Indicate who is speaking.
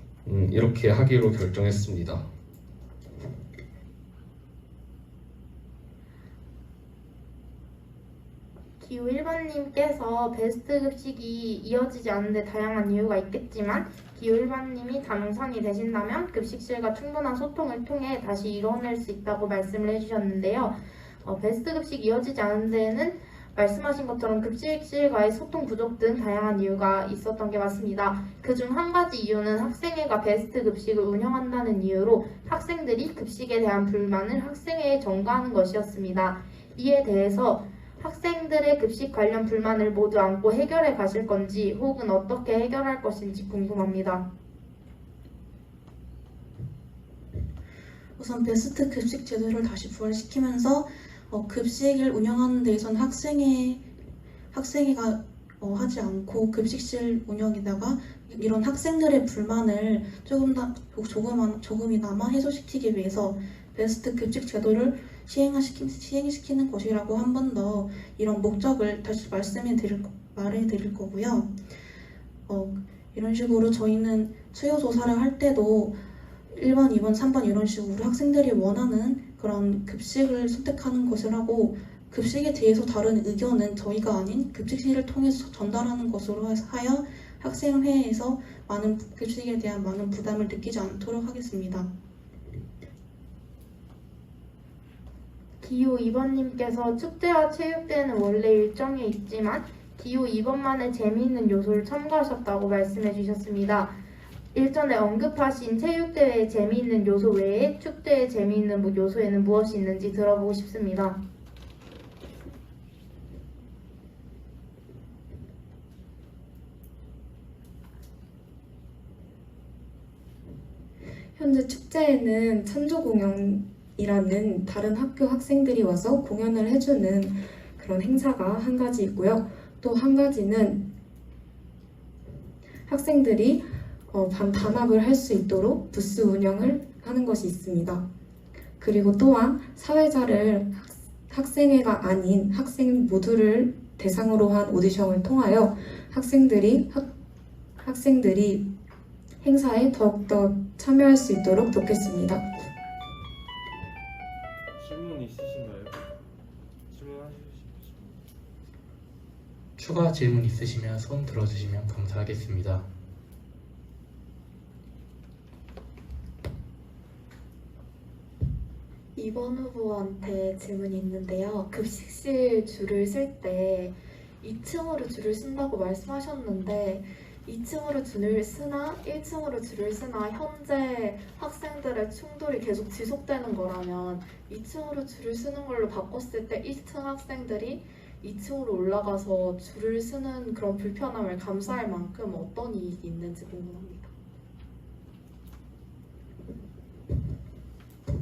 Speaker 1: 음, 이렇게 하기로 결정했습니다.
Speaker 2: 기호 1번님께서 베스트 급식이 이어지지 않는데 다양한 이유가 있겠지만 기호 1번님이 다명상이 되신다면 급식실과 충분한 소통을 통해 다시 이뤄낼 수 있다고 말씀을 해주셨는데요. 어, 베스트 급식이 이어지지 않는 데에는 말씀하신 것처럼 급식실과의 소통 부족 등 다양한 이유가 있었던 게 맞습니다. 그중 한 가지 이유는 학생회가 베스트 급식을 운영한다는 이유로 학생들이 급식에 대한 불만을 학생회에 전가하는 것이었습니다. 이에 대해서 학생들의 급식 관련 불만을 모두 안고 해결해 가실 건지 혹은 어떻게 해결할 것인지 궁금합니다.
Speaker 3: 우선 베스트 급식 제도를 다시 부활시키면서 어, 급식을 운영하는 데 있어서는 학생회 학생회가 어, 하지 않고 급식실 운영에다가 이런 학생들의 불만을 조금 더 조금 조금이나마 해소시키기 위해서 베스트 급식 제도를 시행시키, 시행시키는 것이라고 한 번 더 이런 목적을 다시 말씀해 드릴 거- 말해 드릴 거고요. 어, 이런 식으로 저희는 수요 조사를 할 때도 1번, 2번, 3번 이런 식으로 학생들이 원하는 그런 급식을 선택하는 것을 하고 급식에 대해서 다른 의견은 저희가 아닌 급식실을 통해서 전달하는 것으로 하여 학생회에서 많은 부- 급식에 대한 많은 부담을 느끼지 않도록 하겠습니다.
Speaker 2: 기호 2번님께서 축제와 체육대회는 원래 일정에 있지만 기호 2번만의 재미있는 요소를 첨가하셨다고 말씀해 주셨습니다. 일전에 언급하신 체육대회의 재미있는 요소 외에 축제의 재미있는 뭐 요소에는 무엇이 있는지 들어보고 싶습니다.
Speaker 4: 현재 축제에는 천조 공연이라는 다른 학교 학생들이 와서 공연을 해주는 그런 행사가 한 가지 있고요. 또 한 가지는 학생들이 어, 반 단합을 할 수 있도록 부스 운영을 하는 것이 있습니다. 그리고 또한 사회자를 학- 학생회가 아닌 학생 모두를 대상으로 한 오디션을 통하여 학생들이 학, 학생들이 행사에 더욱더 참여할 수 있도록 돕겠습니다.
Speaker 5: 질문 있으신가요? 질문하실 수 있으신가요?
Speaker 6: 추가 질문 있으시면 손 들어주시면 감사하겠습니다.
Speaker 7: 이번 후보한테 질문이 있는데요. 급식실 줄을 쓸 때 2층으로 줄을 쓴다고 말씀하셨는데 2층으로 줄을 쓰나 1층으로 줄을 쓰나 현재 학생들의 충돌이 계속 지속되는 거라면 2층으로 줄을 쓰는 걸로 바꿨을 때 1층 학생들이 2층으로 올라가서 줄을 쓰는 그런 불편함을 감수할 만큼 어떤 이익이 있는지 궁금합니다.